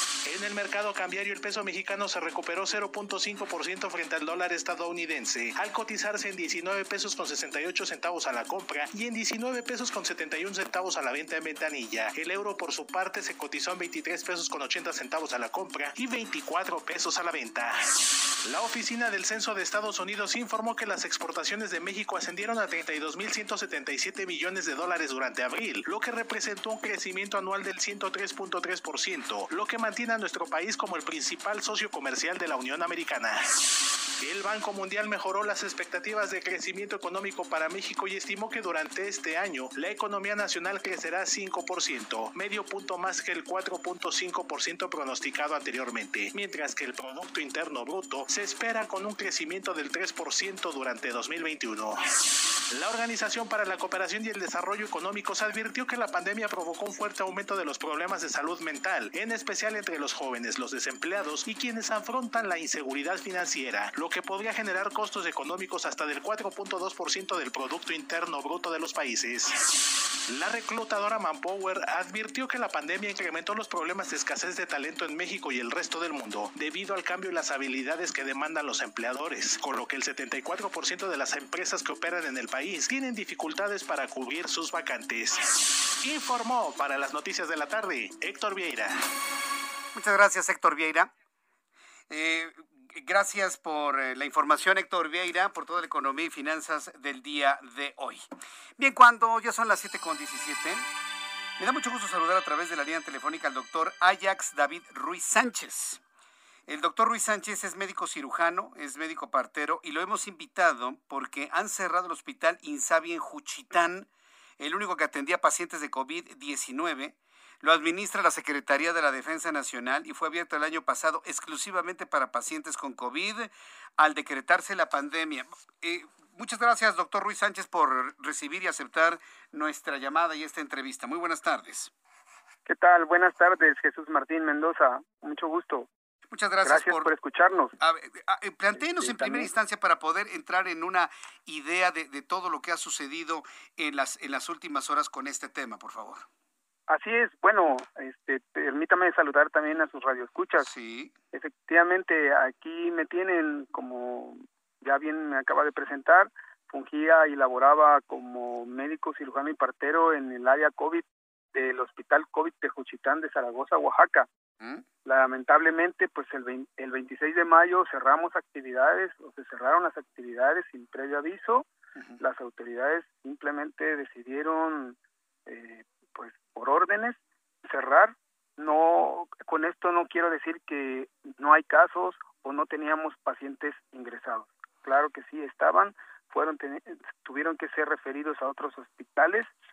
En el mercado cambiario el peso mexicano se recuperó 0.5% frente al dólar estadounidense, al cotizarse en 19 pesos con 68 centavos a la compra y en 19 pesos con 71 centavos a la venta en ventanilla. El euro por su parte se cotizó en 23 pesos con 80 centavos a la compra y 24 pesos a la venta. La oficina del Censo de Estados Unidos informó que las exportaciones de México ascendieron a 32.177 millones de dólares durante abril, lo que representó un crecimiento anual del 103.3%, lo que mantiene nuestro país como el principal socio comercial de la Unión Americana. El Banco Mundial mejoró las expectativas de crecimiento económico para México y estimó que durante este año la economía nacional crecerá 5%, medio punto más que el 4.5% pronosticado anteriormente, mientras que el Producto Interno Bruto se espera con un crecimiento del 3% durante 2021. La Organización para la Cooperación y el Desarrollo Económicos advirtió que la pandemia provocó un fuerte aumento de los problemas de salud mental, en especial entre los jóvenes, los desempleados y quienes afrontan la inseguridad financiera, lo que podría generar costos económicos hasta del 4.2% del Producto Interno Bruto de los países. La reclutadora Manpower advirtió que la pandemia incrementó los problemas de escasez de talento en México y el resto del mundo, debido al cambio en las habilidades que demandan los empleadores, con lo que el 74% de las empresas que operan en el país tienen dificultades para cubrir sus vacantes. Informó para las noticias de la tarde Héctor Vieira. Muchas gracias, Héctor Vieira. Eh, gracias por eh, la información, Héctor Vieira, por toda la economía y finanzas del día de hoy. Bien, cuando ya son las 7.17, me da mucho gusto saludar a través de la línea telefónica al doctor Ajax David Ruiz Sánchez. El doctor Ruiz Sánchez es médico cirujano, es médico partero y lo hemos invitado porque han cerrado el hospital Insabi en Juchitán, el único que atendía pacientes de COVID-19 lo administra la Secretaría de la Defensa Nacional y fue abierto el año pasado exclusivamente para pacientes con COVID al decretarse la pandemia. Eh, muchas gracias, doctor Ruiz Sánchez, por recibir y aceptar nuestra llamada y esta entrevista. Muy buenas tardes. ¿Qué tal? Buenas tardes, Jesús Martín Mendoza. Mucho gusto. Muchas gracias, por, escucharnos. Eh, plantéenos en primera instancia para poder entrar en una idea de, de, todo lo que ha sucedido en las, en las últimas horas con este tema, por favor. Así es, bueno, este, permítame saludar también a sus radioescuchas. Sí. Efectivamente, aquí me tienen, como ya bien me acaba de presentar, fungía y laboraba como médico cirujano y partero en el área COVID del Hospital COVID de Juchitán de Zaragoza, Oaxaca. ¿Mm? Lamentablemente, pues el, el 26 de mayo cerramos actividades, o se cerraron las actividades sin previo aviso. Las autoridades simplemente decidieron eh, pues por órdenes cerrar no con esto no quiero decir que no hay casos o no teníamos pacientes ingresados claro que sí estaban fueron tuvieron que ser referidos a otros hospitales